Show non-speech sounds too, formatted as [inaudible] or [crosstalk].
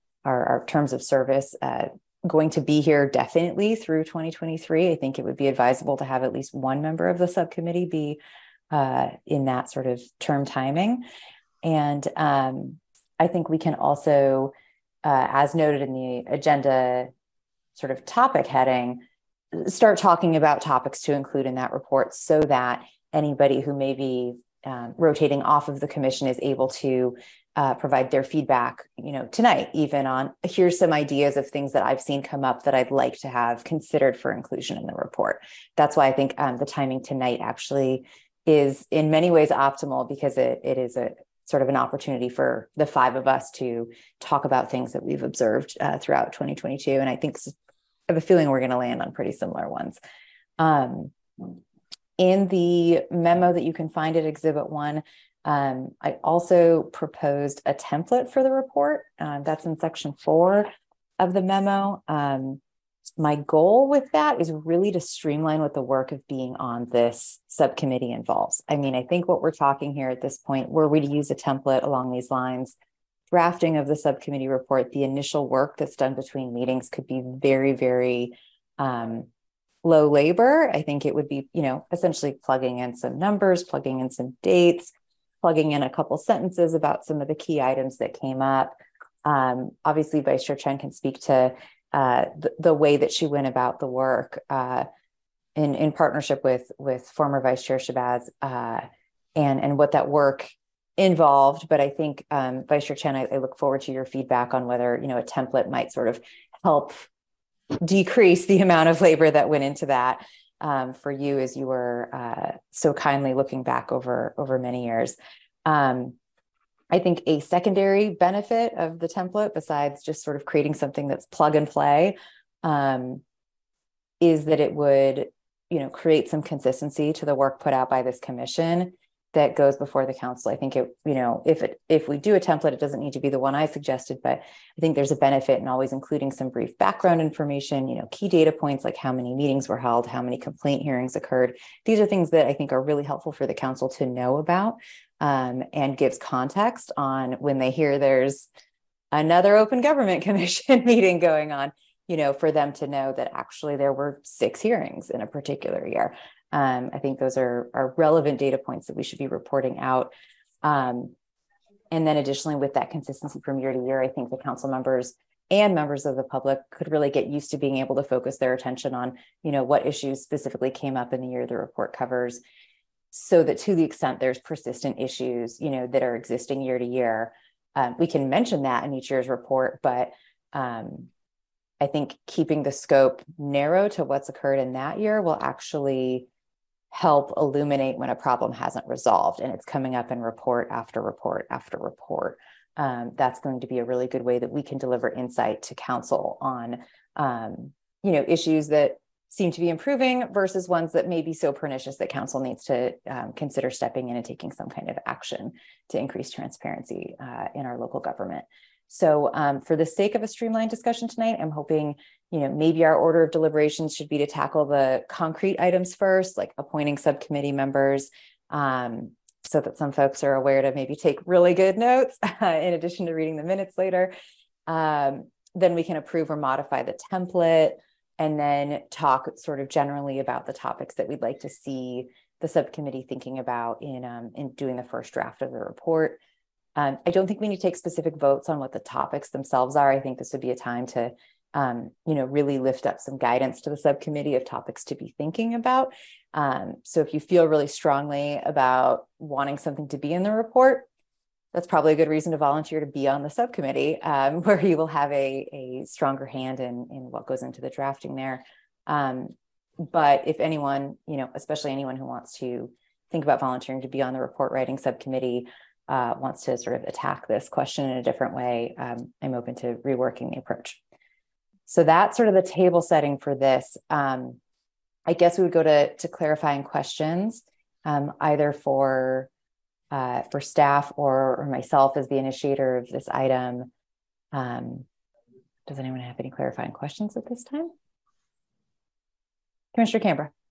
our, our terms of service, going to be here definitely through 2023. I think it would be advisable to have at least one member of the subcommittee be uh, in that sort of term timing. And um, I think we can also, uh, as noted in the agenda sort of topic heading, start talking about topics to include in that report so that anybody who may be um, rotating off of the commission is able to uh, provide their feedback, you know, tonight, even on here's some ideas of things that I've seen come up that I'd like to have considered for inclusion in the report. That's why I think um, the timing tonight actually is in many ways optimal because it, it is a sort of an opportunity for the five of us to talk about things that we've observed uh, throughout 2022. And I think I have a feeling we're going to land on pretty similar ones. Um, in the memo that you can find at Exhibit 1, um, I also proposed a template for the report. Uh, that's in section four of the memo. Um, my goal with that is really to streamline what the work of being on this subcommittee involves. I mean, I think what we're talking here at this point, were we to use a template along these lines, drafting of the subcommittee report, the initial work that's done between meetings could be very, very um, low labor. I think it would be, you know, essentially plugging in some numbers, plugging in some dates, plugging in a couple sentences about some of the key items that came up. Um, obviously, Vice Chair Chen can speak to uh, the, the, way that she went about the work uh, in in partnership with with former Vice Chair Shabazz uh, and and what that work involved. But I think um, Vice Chair Chen, I, I look forward to your feedback on whether you know a template might sort of help decrease the amount of labor that went into that um, for you as you were uh, so kindly looking back over over many years. Um, I think a secondary benefit of the template, besides just sort of creating something that's plug and play, um, is that it would, you know, create some consistency to the work put out by this commission that goes before the council. I think it, you know, if it if we do a template, it doesn't need to be the one I suggested, but I think there's a benefit in always including some brief background information, you know, key data points like how many meetings were held, how many complaint hearings occurred. These are things that I think are really helpful for the council to know about um, and gives context on when they hear there's another open government [laughs] commission meeting going on you know for them to know that actually there were six hearings in a particular year um, I think those are, are relevant data points that we should be reporting out. Um, and then additionally, with that consistency from year to year, I think the council members and members of the public could really get used to being able to focus their attention on, you know, what issues specifically came up in the year the report covers, so that to the extent there's persistent issues, you know, that are existing year to year, um, we can mention that in each year's report. But um, I think keeping the scope narrow to what's occurred in that year will actually help illuminate when a problem hasn't resolved and it's coming up in report after report after report. Um, that's going to be a really good way that we can deliver insight to council on, um, you know, issues that seem to be improving versus ones that may be so pernicious that council needs to um, consider stepping in and taking some kind of action to increase transparency uh, in our local government. So um, for the sake of a streamlined discussion tonight, I'm hoping, you know, maybe our order of deliberations should be to tackle the concrete items first, like appointing subcommittee members, um, so that some folks are aware to maybe take really good notes [laughs] in addition to reading the minutes later. Um, then we can approve or modify the template and then talk sort of generally about the topics that we'd like to see the subcommittee thinking about in um, in doing the first draft of the report. Um, I don't think we need to take specific votes on what the topics themselves are. I think this would be a time to, um, you know, really lift up some guidance to the subcommittee of topics to be thinking about. Um, so if you feel really strongly about wanting something to be in the report, that's probably a good reason to volunteer to be on the subcommittee, um, [laughs] where you will have a, a stronger hand in, in what goes into the drafting there. Um, but if anyone, you know, especially anyone who wants to think about volunteering to be on the report writing subcommittee, uh, wants to sort of attack this question in a different way, um, I'm open to reworking the approach. So that's sort of the table setting for this. Um, I guess we would go to, to clarifying questions, um, either for uh, for staff or, or myself as the initiator of this item. Um, does anyone have any clarifying questions at this time? Commissioner Cambra.